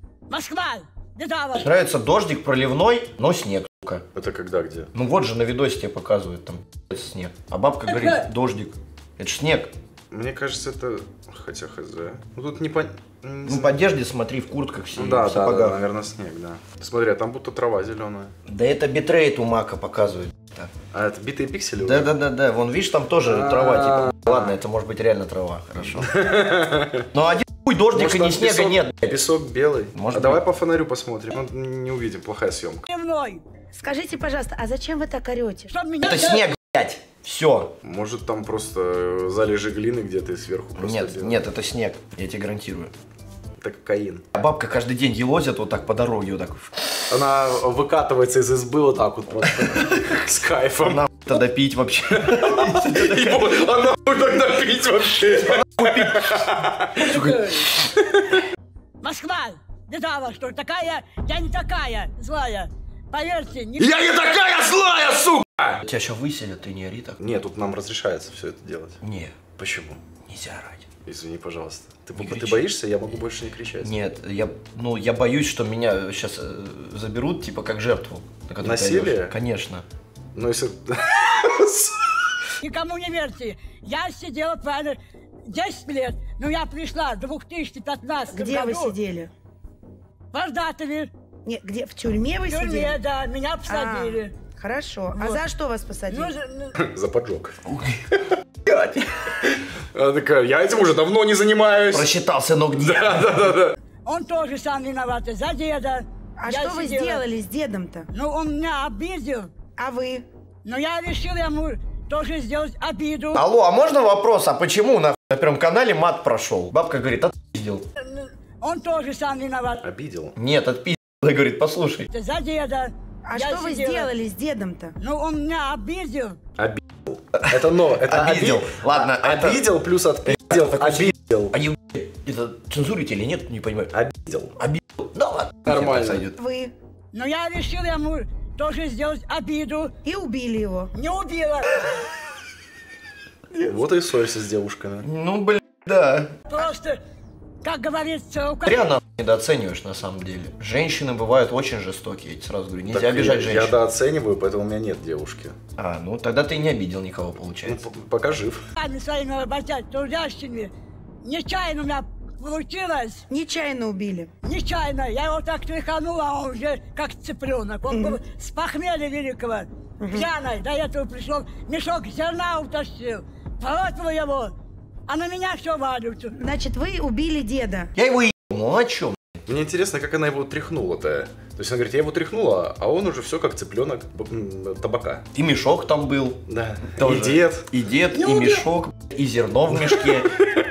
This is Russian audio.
Москва Нравится дождик проливной, но снег, сука. Это когда, где? Ну вот же на видосе тебе показывают там снег. А бабка говорит, дождик. Это ж снег. Мне кажется, это... Хотя хз. Ну тут не пон... Ну по одежде смотри, в куртках все, Ну да, в да, да, наверное, снег, да. Смотри, а там будто трава зеленая. Да это битрейт у Мака показывает. А это битые пиксели? Да, да, да, да. Вон, видишь, там тоже А. трава, типа. Ладно, это может быть реально трава, хорошо. Но один хуй дождика, ни там снега песок- нет. Песок белый. Может а давай по фонарю посмотрим. Ну, не увидим, плохая съемка. Проливной. Скажите, пожалуйста, а зачем вы так орете? Чтоб меня Это снег, блядь. Все. Может, там просто залежи глины где-то и сверху просто Нет, сделано. нет, это снег, я тебе гарантирую. Это кокаин. А бабка каждый день елозит вот так по дороге, вот так. Она выкатывается из избы вот так вот просто. С кайфом. Она тогда пить вообще. Ебу, А тогда пить вообще? Москва видала, что такая, я не такая злая. Поверьте, не... Я не такая злая, сука! Тебя сейчас выселят, ты не ори так. Нет, тут нам разрешается все это делать. Не, Почему? нельзя орать. Извини, пожалуйста. Ты, Не ты кричи. боишься? Я могу больше не кричать. Нет, я, ну, я боюсь, что меня сейчас заберут, типа, как жертву. на Насилие? Конечно. Ну, если... Никому не верьте. Я сидела правильно 10 лет, но я пришла в 2015 Где году. вы сидели? В Ардатове. Не, где? В тюрьме вы В тюрьме, сидели? да, меня посадили. А, хорошо. А Вот. за что вас посадили? Ну, за- ну, За поджог. Она такая, я этим уже давно не занимаюсь. Просчитался, но где? Да, да, да, да. он тоже сам виноват. За деда. А Я что вы сидела. сделали с дедом-то? Ну, он меня обидел. А вы? Но я решил ему тоже сделать обиду. Алло, а можно вопрос? А почему на, на Первом канале мат прошел? Бабка говорит, отпиздил. Он тоже сам виноват. Обидел? Нет, отпиздил. Говорит, послушай. За деда. А Я что вы сидела. сделали с дедом-то? Ну, он меня обидел. Обидел. Это но, это Обидел. оби- Ладно, это- Обидел плюс отпиздил. Обидел. Они это цензурите или нет, не понимаю. Обидел. Обидел. Да ладно. Нормально. Сойдет. Вы? Но я решил ему тоже сделать обиду. И убили его. Не убила. Вот и ссорься с девушками. Ну, блин, да. Просто, как говорится, у Зря нас недооцениваешь на самом деле. Женщины бывают очень жестокие, я тебе сразу говорю. Нельзя Так обижать я, женщин. Я дооцениваю, поэтому у меня нет девушки. А, ну тогда ты не обидел никого, получается. Ну, пока жив. руками своими работать, трудящими. Нечаянно у меня получилось. Нечаянно убили. Нечаянно. Я его так тряханула, а он уже как цыпленок. Он был с похмелья великого. Пьяный. До этого пришел, мешок зерна утащил. Полотил его. А на меня все валится. Значит, вы убили деда. Я его ебал, ну о чем? Мне интересно, как она его тряхнула-то. То есть она говорит, я его тряхнула, а он уже все как цыпленок табака. И мешок там был. Да. Тоже. И дед. И дед, и мешок, и зерно в мешке.